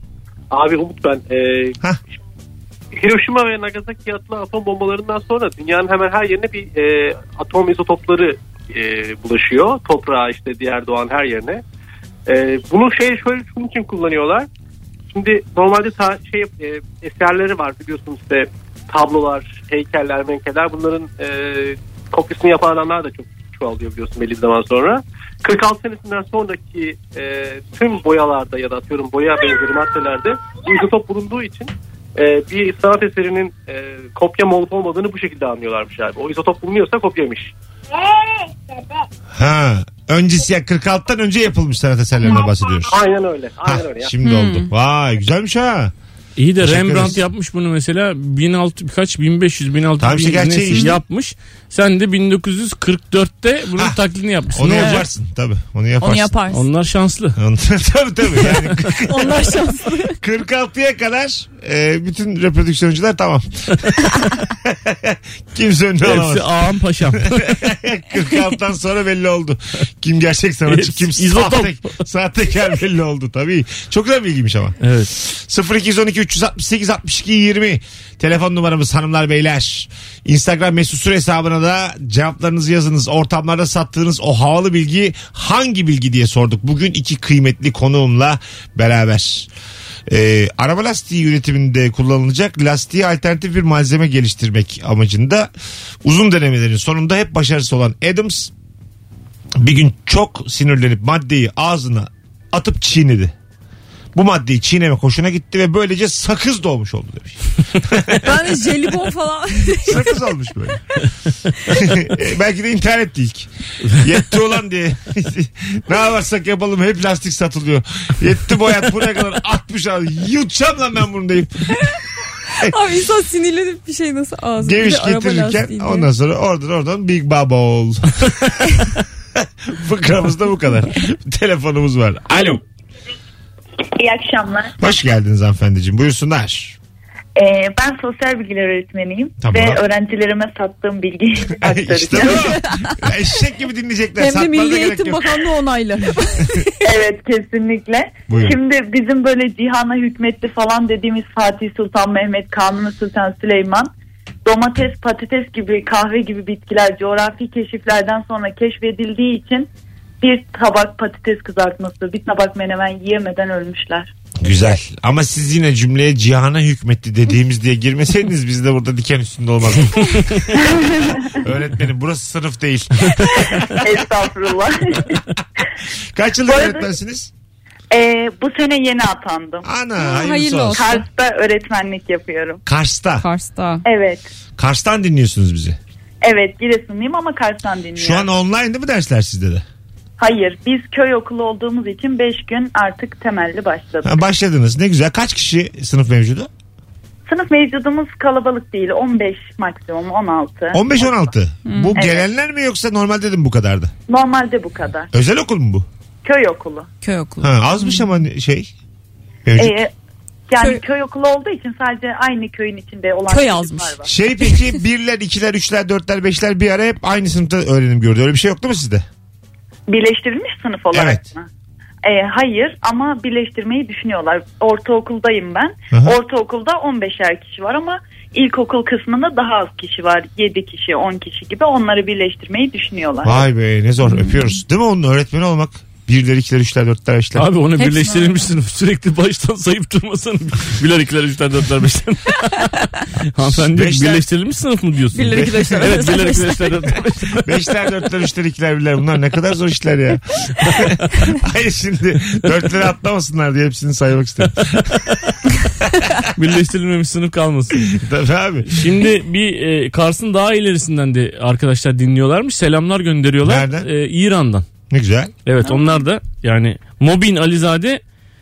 Abi Umut ben. E, Hah. Hiroşima ve Nagasaki atlı atom bombalarından sonra dünyanın hemen her yerine bir e, atom izotopları e, bulaşıyor. Toprağa işte diğer doğan her yerine. E, bunu şey şöyle şunun için kullanıyorlar. Şimdi normalde ta, şey e, eserleri var biliyorsunuz işte tablolar, heykeller, menkeler bunların e, kopyasını yapan adamlar da çok çoğalıyor biliyorsun belli bir zaman sonra. 46 senesinden sonraki e, tüm boyalarda ya da atıyorum boya benzeri maddelerde bu izotop bulunduğu için e, bir sanat eserinin e, kopya mı olup olmadığını bu şekilde anlıyorlarmış abi. O izotop bulunuyorsa kopyamış. Ha. Öncesi ya 46'tan önce yapılmış sanat eserlerinden bahsediyoruz. Aynen öyle. Aynen Hmm. Hah, öyle. Ya. şimdi oldu. Vay güzelmiş ha. İyi de Teşekkür Rembrandt ederiz. yapmış bunu mesela 1600 kaç 1500 1600 Tamam işte gerçeği nesi işte. yapmış. Sen de 1944'te bunun Ha. taklidini yapmışsın. Onu Ne olacak? yaparsın tabii. Onu yaparsın. Onu yaparsın. Onlar şanslı. tabii tabii yani Onlar şey şanslı. 46'ya kadar e, bütün reprodüksiyoncular tamam. Kimse önüne alamaz. Hepsi ağam paşam. 46'tan sonra belli oldu. Kim gerçek sanatçı Hepsi kim izotop. sahte, sahtekar belli oldu tabii. Çok güzel bilgiymiş ama. evet. 0212 368 62 20 telefon numaramız hanımlar beyler. Instagram mesut süre hesabına da cevaplarınızı yazınız. Ortamlarda sattığınız o havalı bilgi hangi bilgi diye sorduk. Bugün iki kıymetli konuğumla beraber. Ee, araba lastiği üretiminde kullanılacak lastiğe alternatif bir malzeme geliştirmek amacında uzun denemelerin sonunda hep başarısı olan Adams bir gün çok sinirlenip maddeyi ağzına atıp çiğnedi. Bu maddeyi çiğneme hoşuna gitti ve böylece sakız doğmuş oldu demiş. Ben de jelibon falan. Sakız olmuş böyle. E, Belki de internet ilk. Yetti olan diye. ne yaparsak yapalım hep lastik satılıyor. Yetti boyat buraya kadar 60 abi. Yutacağım lan ben bunu deyip. Abi insan sinirlenip bir şey nasıl ağzı. Bir de Geviş araba getirirken lastiği diye. ondan sonra oradan oradan Big Baba ol. Fıkramız da bu kadar. Telefonumuz var. Alo. İyi akşamlar. Hoş geldiniz hanımefendiciğim. Buyursunlar. Ee, ben sosyal bilgiler öğretmeniyim Tamam. ve öğrencilerime sattığım bilgiyi işte aktaracağım. bu. Eşek gibi dinleyecekler. Hem de Satmanıza Milli gerek Eğitim yok. Bakanlığı onaylı. evet kesinlikle. Buyurun. Şimdi bizim böyle cihana hükmetli falan dediğimiz Fatih Sultan Mehmet, Kanuni Sultan Süleyman domates, patates gibi kahve gibi bitkiler coğrafi keşiflerden sonra keşfedildiği için bir tabak patates kızartması, bir tabak menemen yiyemeden ölmüşler. Güzel. Ama siz yine cümleye cihana hükmetti dediğimiz diye girmeseydiniz biz de burada diken üstünde olmazdık. Öğretmenim burası sınıf değil. Estağfurullah. Kaç yıllık Bu arada- öğretmensiniz? Ee, bu sene yeni atandım. Ana hayırlısı hayırlı olsun. olsun. Kars'ta öğretmenlik yapıyorum. Kars'ta. Kars'ta. Evet. Kars'tan dinliyorsunuz bizi. Evet Giresunluyum ama Kars'tan dinliyorum. Şu an online değil mi dersler sizde de? Hayır biz köy okulu olduğumuz için 5 gün artık temelli başladık. Ha, başladınız. Ne güzel. Kaç kişi sınıf mevcudu? Sınıf mevcudumuz kalabalık değil 15 maksimum 16. 15-16. Bu Hmm, Evet. gelenler mi yoksa normal dedim bu kadardı. Normalde bu kadar. Özel okul mu bu? Köy okulu. Köy okulu. Ha, azmış ama şey. Mevcut. Ee, yani Köy- köy... okulu olduğu için sadece aynı köyün içinde olan Köy çocuklar yazmış. var. Şey peki birler, ikiler, üçler, dörtler, beşler bir ara hep aynı sınıfta öğrenim gördü. Öyle bir şey yoktu mu sizde? Birleştirilmiş sınıf olarak Evet. mı? Ee, hayır ama birleştirmeyi düşünüyorlar. Ortaokuldayım ben. Aha. Ortaokulda 15'er kişi var ama ilkokul kısmında daha az kişi var. 7 kişi 10 kişi gibi onları birleştirmeyi düşünüyorlar. Vay be ne zor öpüyoruz. Değil mi onun öğretmeni olmak? Birler, ikiler, üçler, dörtler, beşler. Abi onu Hepsini birleştirilmiş sınıf sürekli baştan sayıp durmasana. Birer ikiler üçler dörtler beşler. Hanımefendi Beşler. birleştirilmiş sınıf mı diyorsun? Birer, ikiler, üçler, evet dörtler, birer ikiler üçler dörtler beşler. beşler, dörtler, üçler, ikiler, birler. Bunlar ne kadar zor işler ya. Hayır şimdi dörtleri atlamasınlar diye hepsini saymak istedim. Birleştirilmemiş sınıf kalmasın. Tabii abi. Şimdi bir e, Kars'ın daha ilerisinden de arkadaşlar dinliyorlarmış. Selamlar gönderiyorlar. Nereden? E, İran'dan. Ne güzel. Evet onlar da yani Mobin Alizade,